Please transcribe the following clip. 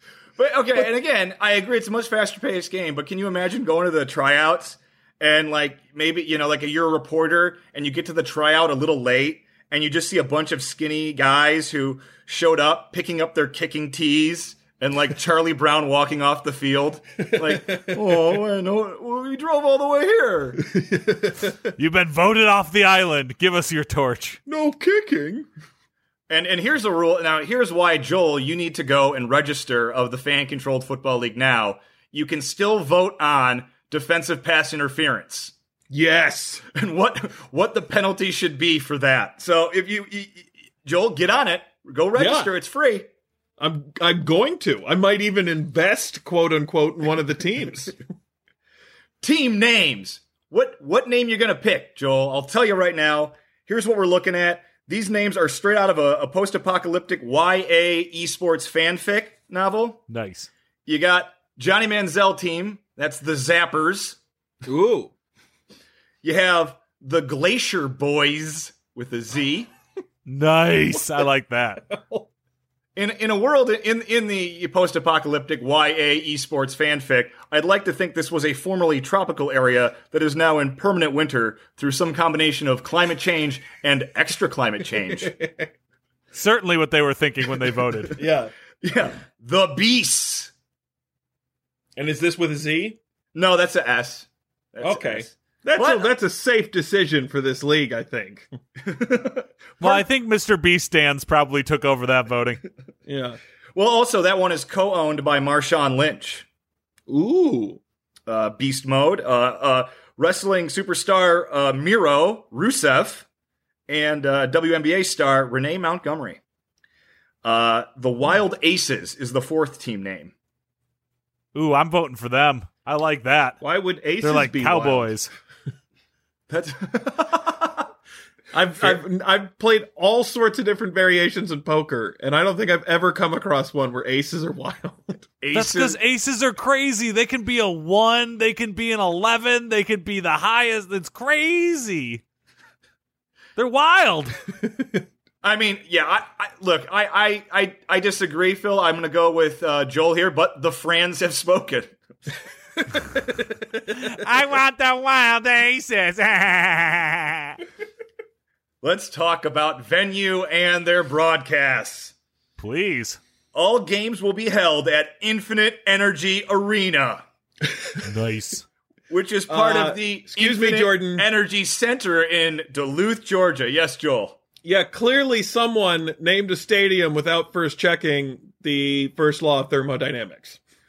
But okay, and again, I agree it's a much faster paced game, but can you imagine going to the tryouts and like maybe, you know, like you're a reporter and you get to the tryout a little late and you just see a bunch of skinny guys who showed up picking up their kicking tees and like Charlie Brown walking off the field. Like, oh, I know we drove all the way here. You've been voted off the island. Give us your torch. No kicking. And and here's a rule. Now here's why, Joel, you need to go and register of the fan controlled football league now. You can still vote on defensive pass interference Yes. and what what the penalty should be for that. So if you, you you- Joel, get on it. Go register. It's free. I'm I'm going to. I might even invest, quote unquote, in one of the teams. Team names. What what name you're gonna pick, Joel? I'll tell you right now. Here's what we're looking at. These names are straight out of a, a post-apocalyptic YA esports fanfic novel. Nice. You got Johnny Manziel team. That's the Zappers. Ooh. You have the Glacier Boys with a Z. Nice. I like that. In in a world in in the post-apocalyptic YA esports fanfic, I'd like to think this was a formerly tropical area that is now in permanent winter through some combination of climate change and extra climate change. Certainly what they were thinking when they voted. Yeah. yeah, the Beasts. And is this with a Z? No, that's a S. That's a Okay. S. That's a, What? that's a safe decision for this league, I think. Well, I think Mr. B stands probably took over that voting. Yeah. Well, also that one is co-owned by Marshawn Lynch. Ooh. uh, Beast Mode, uh, uh, wrestling superstar uh, Miro Rusev, and uh, WNBA star Renee Montgomery. Uh, the Wild Aces is the fourth team name. Ooh, I'm voting for them. I like that. Why would aces They're like be cowboys. wild? That's I've, I've I've played all sorts of different variations in poker, and I don't think I've ever come across one where aces are wild. That's because aces are crazy. They can be a one, they can be an eleven, they could be the highest. It's crazy. They're wild. I mean, yeah. I, I look. I, I I I disagree, Phil. I'm going to go with uh, Joel here, but the Franz have spoken. I want the wild aces. Let's talk about venue and their broadcasts. Please. All games will be held at Infinite Energy Arena, Nice. which is part Uh, of the excuse me, Infinite Jordan. Energy Center in Duluth, Georgia. Yes, Joel. yeah, clearly someone named a stadium without first checking the first law of thermodynamics.